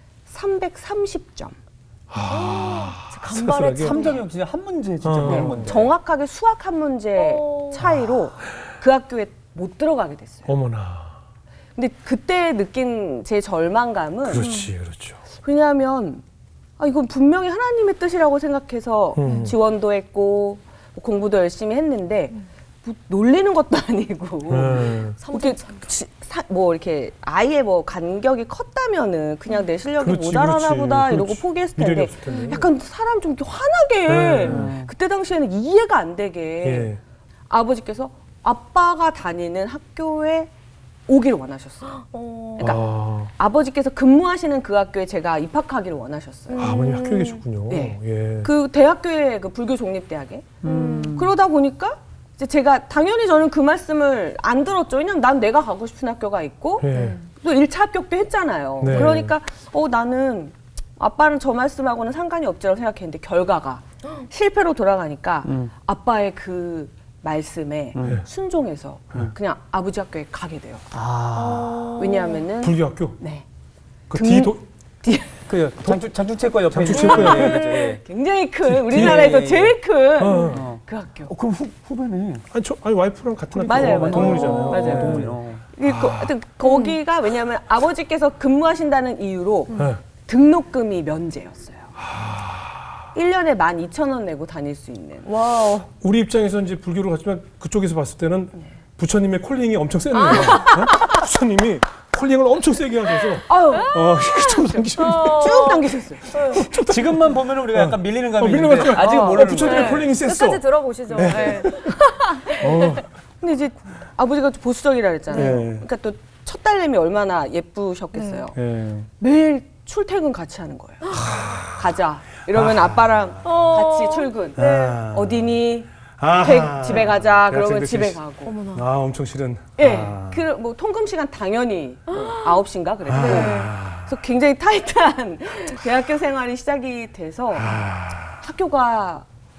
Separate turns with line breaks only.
330점.
간발의
씁쓸하게.
참.
3점이면 진짜 한 문제 진짜
어.
그런 건데.
정확하게 수학 한 문제
어.
차이로 그 학교에 못 들어가게 됐어요.
어머나.
근데 그때 느낀 제 절망감은
그렇지, 그렇죠.
왜냐하면 아, 이건 분명히 하나님의 뜻이라고 생각해서
음.
지원도 했고 뭐 공부도 열심히 했는데 뭐 놀리는 것도 아니고
네.
이렇게 지- 사- 뭐 이렇게 아예 뭐 간격이 컸다면은 그냥 내 실력이
그렇지,
모자라나
그렇지,
보다
그렇지.
이러고 포기했을
미련이
텐데
없을 텐데.
약간 사람 좀 이렇게 화나게
네.
그때 당시에는 이해가 안 되게
예.
아버지께서 아빠가 다니는 학교에 오기를 원하셨어요.
어.
그러니까
아,
아버지께서 근무하시는 그 학교에 제가 입학하기를 원하셨어요.
아, 아버님 학교에 계셨군요.
네.
예.
그 대학교에 그 불교 종립대학에
음.
그러다 보니까 이제 제가 당연히 저는 그 말씀을 안 들었죠. 왜냐면 난 내가 가고 싶은 학교가 있고
예.
또 1차 합격도 했잖아요.
네.
그러니까 어 나는 아빠는 저 말씀하고는 상관이 없지라고 생각했는데 결과가 실패로 돌아가니까
음.
아빠의 그 말씀에
네.
순종해서 그냥 아버지 학교에 가게 돼요.
아.
어.
왜냐하면은
불교 학교.
네.
그
등-
뒤도
그 장충 장충체과 옆에 있는 예.
굉장히 큰 우리나라에서
예, 예.
제일 큰
어.
어.
그 학교.
어, 그럼 후, 후배네.
아니 저 아니 와이프랑 같은 학교
맞아요, 맞아요.
동문이잖아요.
맞아요.
예.
동문이. 어.
이 거- 하여튼 거기가 왜냐하면 아버지께서 근무하신다는 이유로
예.
등록금이 면제였어요. 1년에 12,000원 내고 다닐 수 있는.
와우.
우리 입장에서 이제 불교를 갔지만 그쪽에서 봤을 때는 부처님의 콜링이 엄청 센 거예요.
아.
어? 부처님이 콜링을 엄청 세게 하셔서
아유,
어, 그쪽으로 당기셨는데
쭉 당기셨어요.
지금만 보면 우리가 약간 밀리는 감이
어, 밀리는
있는데
감이
아직
어,
모르는
부처님의
거예요.
콜링이 셌어.
끝까지 들어보시죠. 네.
어,
근데 이제 아버지가 좀 보수적이라 그랬잖아요.
네.
그러니까 또 첫 딸내미 얼마나 예쁘셨겠어요.
예.
매일 출퇴근 같이 하는 거예요. 가자. 이러면 아. 빠랑
어.
같이 출근.
아.
어디니?
아하.
대- 집에 가자. 그러면
대학생들
집에
시-
가고.
아, 엄청 싫은.
예.
아.
그, 뭐, 통금 시간 당연히 아홉 시인가 그랬고.
아.
그래서 굉장히 타이트한 대학교 생활이 시작이 돼서
아.
학교가,